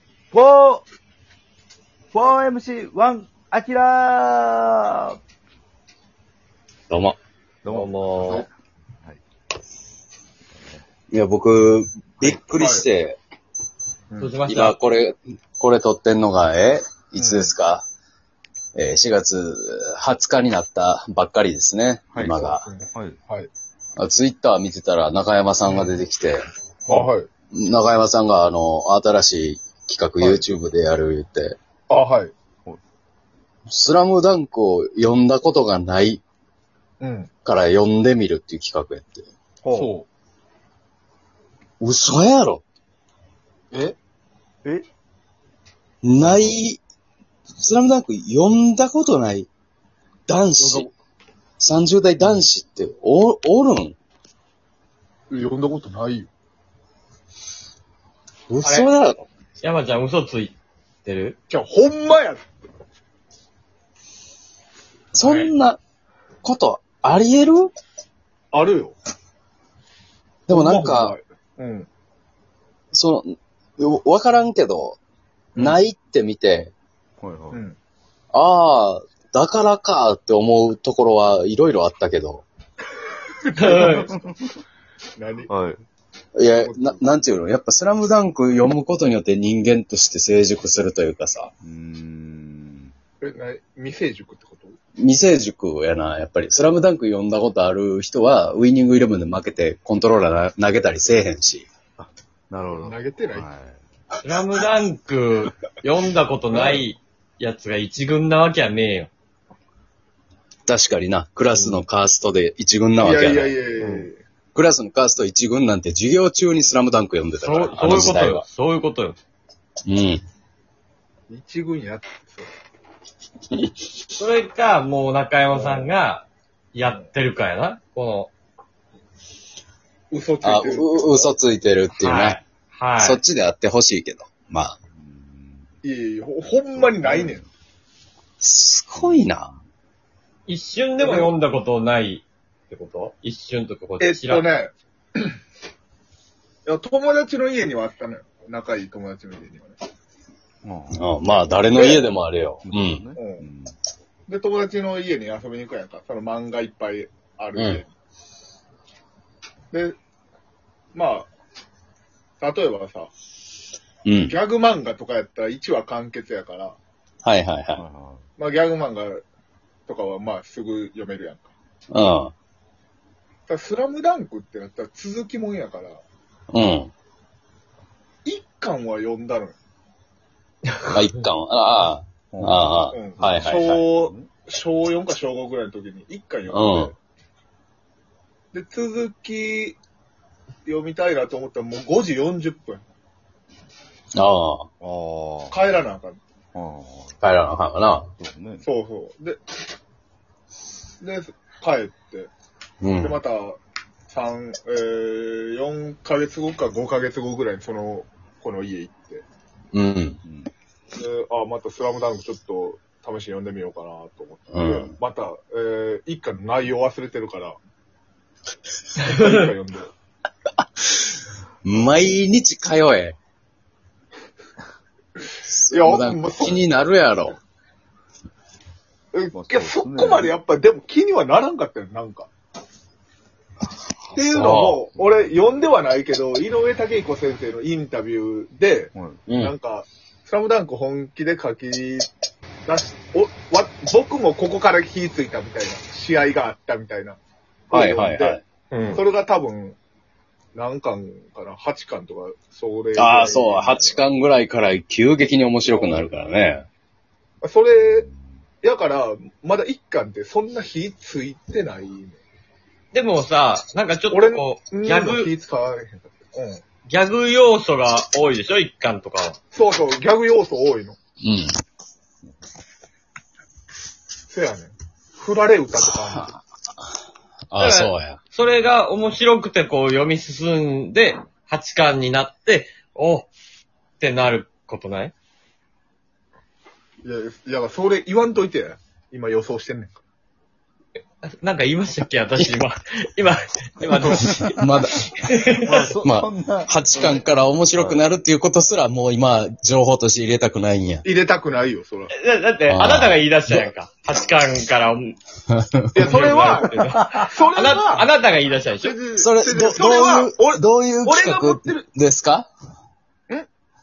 4、4MC1、アキラーどうも。どどうも。いや、僕、びっくりして、どうしまし今、たこれ、これ撮ってんのが、えいつですか、えー ?4 月20日になったばっかりですね、はい今が。はい。はい。ツイッター見てたら中山さんが出てきて、あ、はい。中山さんが、あの、新しい企画はい YouTube でやる言って、あ、はい。スラムダンクを読んだことがないうん。から読んでみるっていう企画やって。ほそ嘘やろう。えう。えない、スラムダンク読んだことない男子、30代男子ってお、おるん読んだことないよ。嘘だろ山ちゃん嘘ついてるじゃほんまやそんなことあり得るあるよ。でもなんか、、うん。その、わからんけど、ないって見て、はいはうい。ん。ああ、だからかって思うところはいろいろあったけど、 何はい。いや、ななんていうのやっぱスラムダンク読むことによって人間として成熟するというかさ、うーん。え、な未成熟ってこと未成熟やな、やっぱり。スラムダンク読んだことある人は、ウィニングイレブンで負けてコントローラーな投げたりせえへんし。なるほど。投げてないはスラムダンク読んだことないやつが一軍なわけやねえよ。確かにな、クラスのカーストで一軍なわいけやなやいいやいやいやクラスのカースト一軍なんて授業中にスラムダンク読んでたそかう、ら、そあういのうこ時と代よは。。そういうことよ。うん。一軍やってそれか、もう中山さんがやってるかやな。こ嘘つあ、いうてる。う嘘ついてるっていの、うね。はい。はい。そっちであってほしいけど。まあ、いやいやほほんまにないねん。すごいな。一瞬でも読んだことないってこと一瞬とかこえっちらと。ね。いや友達の家にはあったのよ。仲いい友達の家にはね。い。あまあ、誰の家でもあれよ。うん。うんで、友達の家に遊びに行くやんか。その漫画いっぱいある家、で、まあ、例えばさ、うギん。ャグ漫画とかやったら1話完結やから、はいはいうん。ははまあギャグ漫画とかはまあすぐ読めるやんか。い。ただスラムダンクってなったら続きもんやから、うん。うん。 1巻は読んだのよ。あ、一巻は。あいあ、ああ、うんはいはいはい。小、小4か小5ぐらいの時に1巻読んで、で、続き読みたいなと思ったらもう5時40分。あああ、あ。帰らなあかあん。あ。帰らなあかんわな。そうですね。そうそう。で、で、帰って、うで、まん。た、三、えー、4ヶ月後か5ヶ月後ぐらいにその子の家行って、で、うん。うんあ、またスラムダンクちょっと試しに読んでみようかなと思って、うんまた、えー、一巻の内容忘れてる から、一巻読んで。毎日通え。いや、もうなんまかあそ気になるやろ。えいまあや、そそうですねこまでやっぱ、でも気にはならんかったよ、なんか。っていうのも、俺、読んではないけど、井上武彦先生のインタビューで、はい。うなんん。か、スラムダンク本気で書き出し、おわ僕もここから火ついたみたいな、試合があったみたいな。はいはいはでい。うんそれが多分、何巻かな ?8 巻とか、それ。ああ、そう。8。巻ぐらいから急激に面白くなるからね。それ、やから、まだ1巻ってそんな火ついてない、ね。でもさ、なんかちょっ俺のとこう、ギャうんグ、気使われへんかった。うん。ギャグ要素が多いでしょ一巻とかは。そうそう、ギャグ要素多いの。うん。せやねん。振られ歌とかある。ああ、そうや。それが面白くてこう読み進んで、8巻になって、おってなることない いや、いや、それ言わんといて。今予想してんねんかなんか言いましたっけ私今。今、今私。まだ、まあ、そまあそんな。八巻から面白くなるっていうことすらもう今、情報として入れたくないんや。入れたくないよ、それは。だだって、あーあなたが言い出したやんか。八巻から。いいや、それ は、それあな、あは、なたが言い出したでしょ。別にそれ、ど別にどうそれは、い俺う、どういう俺が持って企る画ですかん